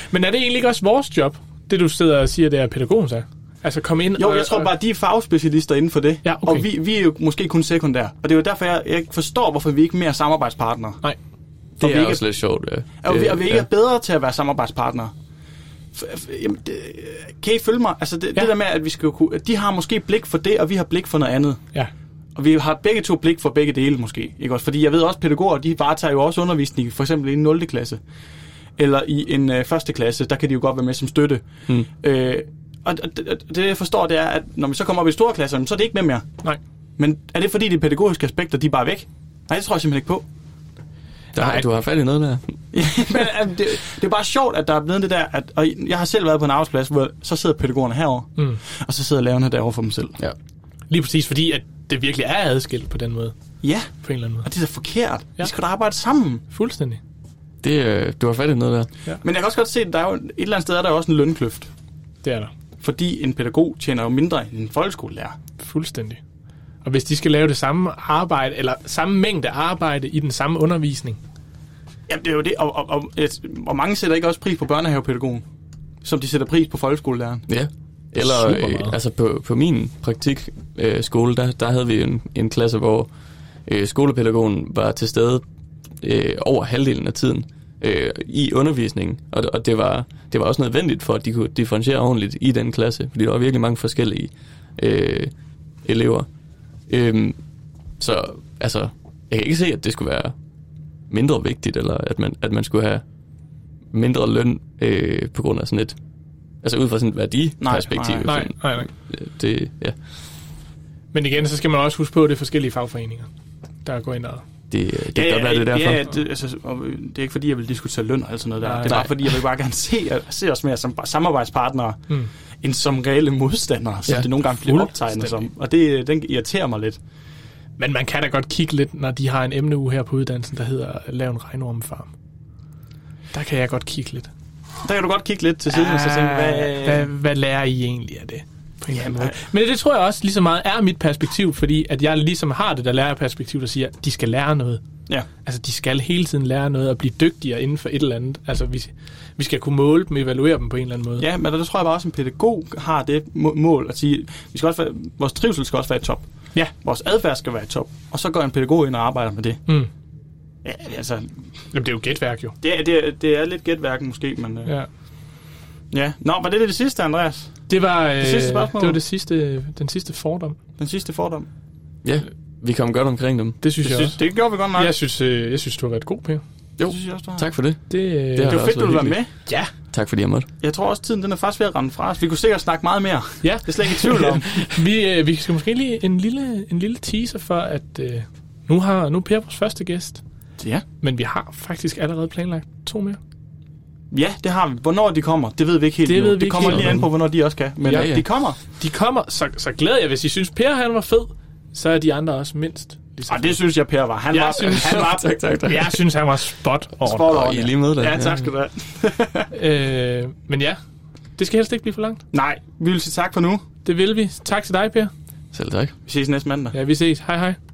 Men er det egentlig ikke også vores job, det du sidder og siger, det er pædagogens er? Altså komme ind Jo, og, jeg tror og, bare, de er fagspecialister inden for det. Ja, okay. Og vi, vi er jo måske kun sekundære. Og det er jo derfor, jeg, jeg ikke forstår, hvorfor vi ikke er mere samarbejdspartnere. Nej. Og Det vi er ikke- også lidt sjovt, ja. Og vi, Det- og vi ikke er bedre til at være samarbejdspartnere. F- f- jamen, det, kan I følge mig? Altså det, Ja. det der med, at vi skal kunne, at de har måske blik for det, og vi har blik for noget andet. Ja. Og vi har begge to blik for begge dele måske. Ikke også? Fordi jeg ved også, at pædagoger de varetager jo også undervisning, i for eksempel i en 0. klasse. Eller i en øh, første klasse, der kan de jo godt være med som støtte. Mm. Øh, og og det, og det jeg forstår, det er, at når vi så kommer op i store klasser, jamen, så er det ikke med mere. Nej. Men er det fordi, de pædagogiske aspekter, de er bare væk? Nej, det tror jeg simpelthen ikke på. Der, Nej. du har fat i noget der. Men altså, det, det er bare sjovt, at der er blevet det der, at, og jeg har selv været på en arbejdsplads, hvor så sidder pædagogerne herovre, mm. og så sidder lærerne derovre for dem selv. Ja. Lige præcis fordi, at det virkelig er adskilt på den måde. Ja, På en eller anden måde. og det er da forkert. Ja. Ja. Vi skal da arbejde sammen. Fuldstændig. Det, øh, du har fat i noget der. Men jeg kan også godt se, at der er jo, et eller andet sted er der jo også en lønkløft. Det er der. Fordi en pædagog tjener jo mindre end en folkeskolelærer. Fuldstændig. Og hvis de skal lave det samme arbejde, eller samme mængde arbejde i den samme undervisning. Jamen, det er jo det. Og, og, og, et, og mange sætter ikke også pris på børnehavepædagogen, som de sætter pris på folkeskolelæreren. Ja. Eller Super øh, meget. altså på, på min praktikskole, øh, skole, der, der havde vi en, en klasse, hvor øh, skolepædagogen var til stede øh, over halvdelen af tiden øh, i undervisningen. Og, og det, var, det var også nødvendigt for, at de kunne differentiere ordentligt i den klasse, fordi der var virkelig mange forskellige øh, elever. Øhm, så altså, jeg kan ikke se, at det skulle være mindre vigtigt, eller at man, at man skulle have mindre løn øh, på grund af sådan et, altså ud fra sådan et værdiperspektiv. Nej, Nej, nej, nej. Sådan, øh, Det, ja, Men igen, så skal man også huske på, at det er forskellige fagforeninger, der går ind og... det, det kan godt være, det er derfor. Ja, ja det, altså, og øh, det er ikke fordi, jeg vil diskutere løn og alt sådan noget der. Nej. det er bare Nej. fordi, jeg vil bare gerne se, øh, se os mere som bare samarbejdspartnere, Mm. mm. end som reelle modstandere, som Ja, det nogle gange bliver optegnet som. Og det, øh, den irriterer mig lidt. Men man kan da godt kigge lidt, når de har en emneuge her på uddannelsen, der hedder Lav en regnormefarm. Der kan jeg godt kigge lidt. Der kan du godt kigge lidt til siden, og så tænke, Ah, hvad... øh, hvad, hvad lærer I egentlig af det? På en eller anden Jamen, måde. Men det tror jeg også lige så meget er mit perspektiv, fordi at jeg ligesom har det der lærerperspektiv, der siger, at de skal lære noget. Ja. Altså, de skal hele tiden lære noget og blive dygtigere inden for et eller andet. Altså, vi, vi skal kunne måle dem, evaluere dem på en eller anden måde. ja, men der tror jeg bare også, at en pædagog har det må- mål at sige, vi skal også være, vores trivsel skal også være i top. ja. Vores adfærd skal være i top. Og så går en pædagog ind og arbejder med det. Mm. Ja, altså, Jamen, det er jo gætværk jo. det er, det er, det er lidt gætværken måske, men... øh, Ja. ja. Nå, var det det sidste, Andreas? Det var, det, sidste det spørgsmål. var det sidste, den sidste fordom. Den sidste fordom? Ja, vi kom godt omkring dem. Det synes Det, jeg synes, også. det gjorde vi godt nok. Jeg synes, øh, jeg synes, du har været god, Per. Jo, Det synes jeg også, du har. tak for det. Det, Det det har- Det var også fedt, du været var med. ja. Tak fordi jeg måtte. Jeg tror også, tiden den er faktisk ved at rende fra os. Vi kunne sikkert snakke meget mere. Det ja. er slet ikke i tvivl om. vi, øh, vi skal måske lige en lille, en lille teaser for, at øh, nu, har, nu er Per vores første gæst, ja. men vi har faktisk allerede planlagt to mere. ja, det har vi. Hvornår de kommer, det ved vi ikke helt Det endnu. ved vi det ikke kommer helt lige an endnu. på, hvornår de også kan. Men Ja, ja, ja. ja. de kommer. De kommer, så, så glæder jeg, hvis I synes, Per han var fed, så er de andre også mindst. Ligesom. Og det synes jeg, Per var. Han Jeg var, synes- han var tak, tak, tak. jeg synes, han var spot on. spot Og on. I lige med dig. Ja, tak skal du have. Øh, men ja, det skal helst ikke blive for langt. Nej, vi vil sige tak for nu. Det vil vi. Tak til dig, Per. Selv tak. Vi ses næste mandag. Ja, vi ses. Hej hej.